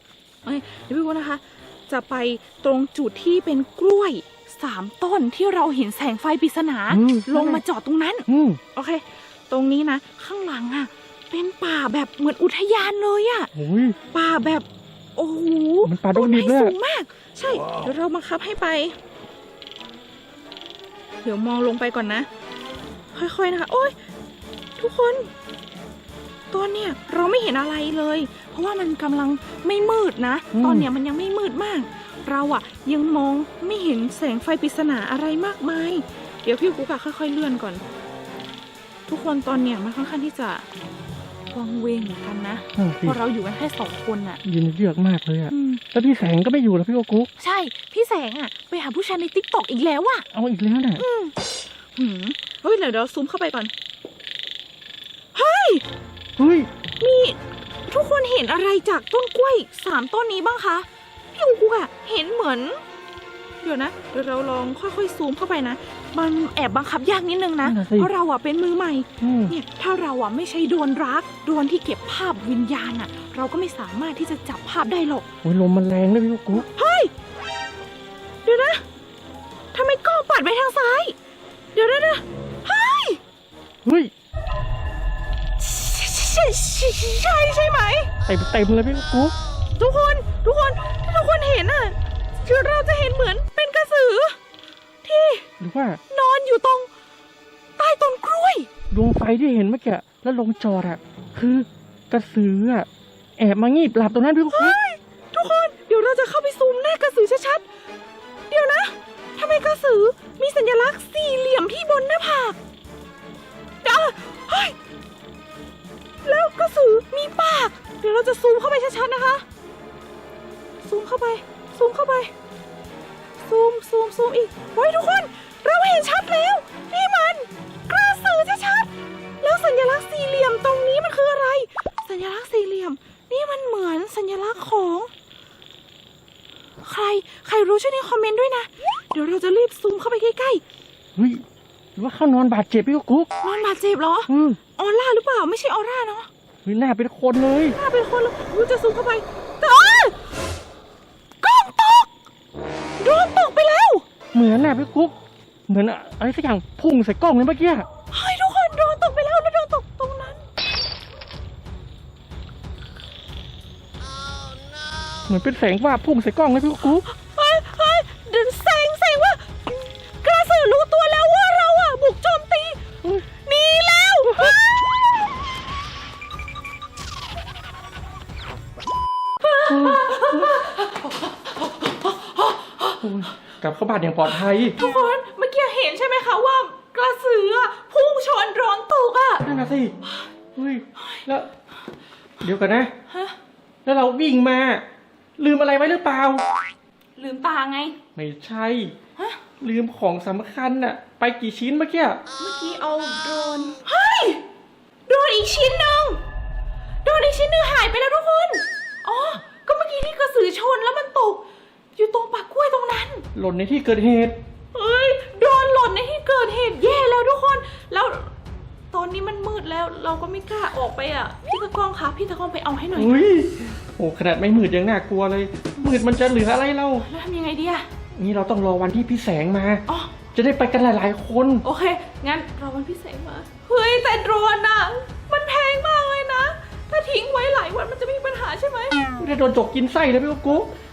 เอ้ยเดี๋ยวพี่กุ๊กนะคะ จะไปตรงจุดที่เป็นกล้วยสามต้นที่เราเห็นแสงไฟปริศนาอืลงมาจอดตรงนั้นอืมโอเค ตรงนี้นะ ข้างหลังอะเป็นป่าแบบเหมือนอุทยานเลยอะโอ้ยป่าแบบ โอ้โหมันป่าดต้งนดิไม้บเลยสูอะงมาก ใช่เดี๋ยวเราบังคับให้ไป เดี๋ยวมองลงไปก่อนนะ ค่อยๆนะคะ โอ้ยทุกคนตอนเนี้ยเราไม่เห็นอะไรเลย เพราะว่ามันกำลังไม่มืดนะ ตอนเนี้ยมันยังไม่มืดมาก เราอะยังมองไม่เห็นแสงไฟปริศนาอะไรมากมาย เดี๋ยวพี่กุ๊กอะค่อยๆเลื่อนก่อน ทุกคนตอนเนี้ยมันค่อนข้างที่จะวังเวงเหมือนกันนะนั่นเพสิราะเราอยู่กันแค่สองคนอะยินเยือกมากเลยอะอืมแล้วพี่แสงก็ไม่อยู่แล้วพี่กุ๊กใช่ พี่แสงอะไปหาผู้ชายในติ๊กต็อกอีกแล้วอะเอาอีกแล้วน่ะหืมเฮ้ยเดี๋ยวเดี๋ยวซูมเข้าไปก่อน เฮ้ยมีทุกคนเห็นอะไรจากต้นกล้วยสามต้นนี้บ้างคะพี่อุกุกอะเห็นเหมือน เดี๋ยวนะ เดี๋ยวเราลองค่อยๆซูมเข้าไปนะ มันแอบบังคับยากนิดนึงนะ นั่นน่ะสิ เพราะเราอะเป็นมือใหม่ อืม เนี่ยถ้าเราอะไม่ใช่โดรนรักโดรนที่เก็บภาพวิญญาณอะเราก็ไม่สามารถที่จะจับภาพได้หรอก โอ้ยลมมันแรงเลยพี่กุ๊กเฮ้ยเดี๋ยวนะทำไมกล้องปัดไปทางซ้าย เดี๋ยวนะนะเฮ้ยเฮ้ยใช่ใช่ใช่ใช่ไหม เต็มเต็มเลยพี่กุ๊กทุกคนทุกคนถ้าทุกคนเห็นอะคือเราจะเห็นเหมือนเป็นกระสือ ที่หรือว่าน อนอยู่ตรง ใต้ต้นกล้วย ดวงไฟที่เห็นเมื่อกี้แล้วลงจอดอะคือกระสืออะแอบมางีบหลับตรงนั้นพี่กุ๊กเฮ้ยทุกคนเดี๋ยวเราจะเข้าไปซูมหน้ากระสือชัดๆ เดี๋ยวนะทำไมกระสือมีสัญลักษณ์สี่เหลี่ยมที่บนหน้าผากเดี๋ยวเฮ้ยแล้วกระสือมีปาก เดี๋ยวเราจะซูมเข้าไปชัดๆนะคะ ซูมเข้าไป ซูมเข้าไป ซูมซูมซูมอีกเฮ้ยทุกคน เราเห็นชัดแล้ว นี่มัน กระสือชัดๆแล้วสัญลักษณ์สี่เหลี่ยมตรงนี้มันคืออะไร สัญลักษณ์สี่เหลี่ยม นี่มันเหมือนสัญลักษณ์ของ ใคร ใครรู้ช่วยในคอมเมนต์ด้วยนะ เดี๋ยวเราจะรีบซูมเข้าไปใกล้เฮ้ยหรือว่าเขานอนบาดเจ็บพี่กุ๊กๆนอนบาดเจ็บเหรอ อืมออร่าหรือเปล่า ไม่ใช่ออร่าเนาะเฮ้ยหน้าเป็นคนเลยน่าเป็นคนแล้วอุ๊ยจะซูมเข้าไป แต่อ้าวกล้องตกโดนตกไปแล้ว เหมือนน่ะพี่กุ๊ก เหมือนอะไรสักอย่างพุ่งใส่กล้องเลยเมื่อกี้อะเฮ้ยทุกคนโดนตกไปแล้วแล้วโดนตกตรงนั้นเหมือนเป็นแสงว่าบพุ่งใส่กล้องเลยพี่กุ๊กเฮ้ยเฮ้ยเดินแซงแซงว่ากระสือรู้ตัวแล้วว่าเราอะบุกโจมตีหนีแล้วเฮ้ยโอ้ยกลับเข้าบ้านอย่างปลอดภัยทุกคน สิเฮ้ยแล้ว เดี๋ยวกันนะ ฮะ แล้วเราวิ่งมา ลืมอะไรไว้หรือเปล่า ลืมตาไง ไม่ใช่ ฮะ ลืมของสำคัญน่ะ ไปกี่ชิ้นเมื่อกี้ เมื่อกี้เอาโดรนเฮ้ย โดรนอีกชิ้นหนึ่งโดรนอีกชิ้นหนึ่งหายไปแล้วทุกคน อ๋อ ก็เมื่อกี้ที่กระสือชนแล้วมันตก อยู่ตรงปากกล้วยตรงนั้น หล่นในที่เกิดเหตุ เฮ้ย โดรนหล่นในที่เกิดเหตุแย่แล้วทุกคน แล้ว ต อนนี้มันมืดแล้วเราก็ไม่กล้าออกไปอะ พี่ตะกล้องคะพี่ตะกล้องไปเอาให้หน่อยอุ้ยโอ้ขนาดไม่มืดยังน่ากลัวเลย มืดมันจะเหลืออะไรเรา แล้วทำยังไงดีอะนี่เราต้องรอวันที่พี่แสงมา อ๋อ จะได้ไปกันหลาย ๆ คน โอเค งั้นเราวันพิเศษมา เฮ้ยแต่โดรนอะมันแพงมากเลยนะ ถ้าทิ้งไว้หลายวันมันจะมีปัญหาใช่ไหมไม่ได้โดนจกกินไส้เลยพี่กุ๊ก